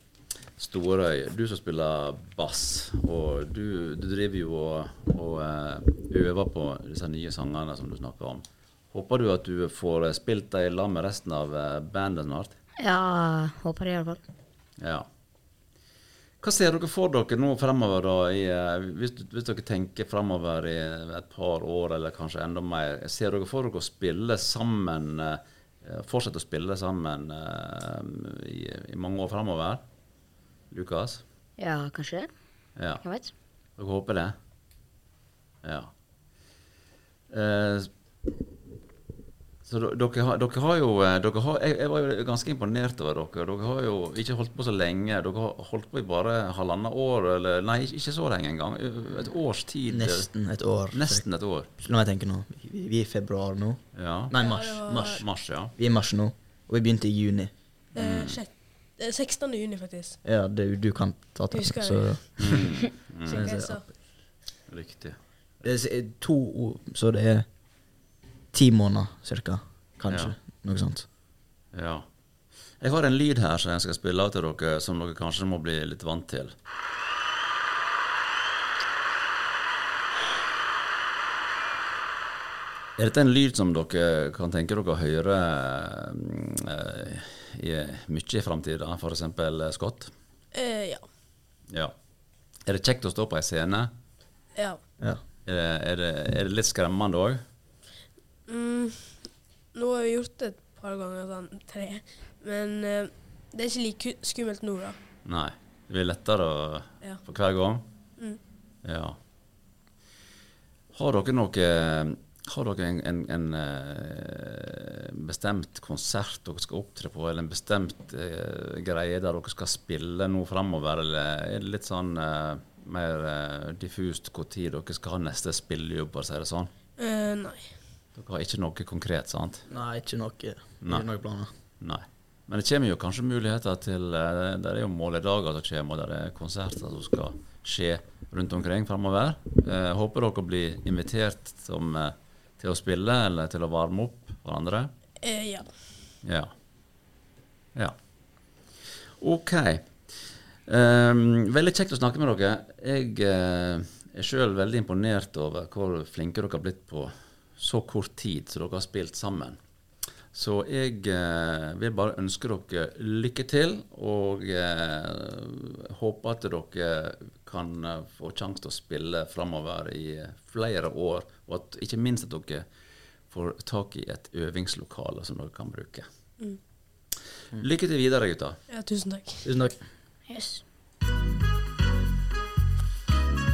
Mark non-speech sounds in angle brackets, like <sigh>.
Storøy, du som spiller bass, og du, du driver jo og, og eh, øver på disse nye sangene som du snakker om. Håper du at du får eh, spilt dem i lag med resten av eh, bandet snart? Ja, håper det iallfall. Ja. Hva ser dere for dere nå fremover, da, i, eh, hvis, hvis dere tenker fremover i et par år eller kanskje enda mer? Ser dere for dere å spille sammen, eh, eh, fortsette å spille sammen eh, i, i mange år fremover? Lukas? Ja, kanskje. Ja. Jeg vet. Dere håper det? Ja. Eh, så d- dere har, dere har jo eh, dere har, jeg, jeg var jo ganske imponert over dere. Dere har jo ikke holdt på så lenge. Dere har holdt på i bare halvannet år, eller nei, ikke- ikke så lenge engang. Eh, Et års tid. eh, Nesten et år. Nesten et år. Når jeg tenker nå, vi, vi er i februar nå. Ja. Nei, mars. mars. Mars, ja. Vi er i mars nå, og vi begynte i juni. Eh, sjett- eh, 16. juni, faktisk. Ja, det, du kan ta den. Husker jeg. Så, <laughs> så, Ok, jeg sier- så. Riktig. Det er s- eh, to ord, så det er ti måneder cirka. Kanskje. Noe sånt. Ja. Jeg har en lyd her som jeg skal spille av til dere, som dere kanskje må bli litt vant til. Er dette en lyd som dere kan tenke dere å høre mm, eh, i- mye i framtida, f.eks. Scott? Eh, ja. Ja. Er det kjekt å stå på ei scene? Ja. Ja. Er det, er det, er det litt skremmende òg? Mm, nå har vi gjort det et par ganger, sånn tre. Men eh, det er ikke like ku- skummelt nå, da. Nei. Det blir lettere å, Ja. for hver gang? Mm. Ja. Har dere noe har dere en, en, en eh, bestemt konsert dere skal opptre på, eller en bestemt eh, greie der dere skal spille nå framover, eller er det litt sånn eh, mer eh, diffust hvor tid dere skal ha neste spillejobb, for å si det sånn? Eh, nei. Dere har ikke noe konkret, sant? Nei, ikke noe. Ikke Nei. noe planer. Nei. Men det kommer jo kanskje muligheter til eh, Det er jo måledager som kommer, og det er konserter som skal skje rundt omkring framover. Eh, håper dere blir invitert som, eh, til å spille eller til å varme opp hverandre. Eh, ja. Ja. ja. OK. Ehm, veldig kjekt å snakke med dere. Jeg eh, er sjøl veldig imponert over hvor flinke dere har blitt på så kort tid som dere har spilt sammen. Så jeg eh, vil bare ønske dere lykke til, og eh, håper at dere kan eh, få sjanse til å spille framover i eh, flere år, og at, ikke minst at dere får tak i et øvingslokale som dere kan bruke. Lykke til videre, gutter. ja. Tusen takk. Tusen takk. Yes.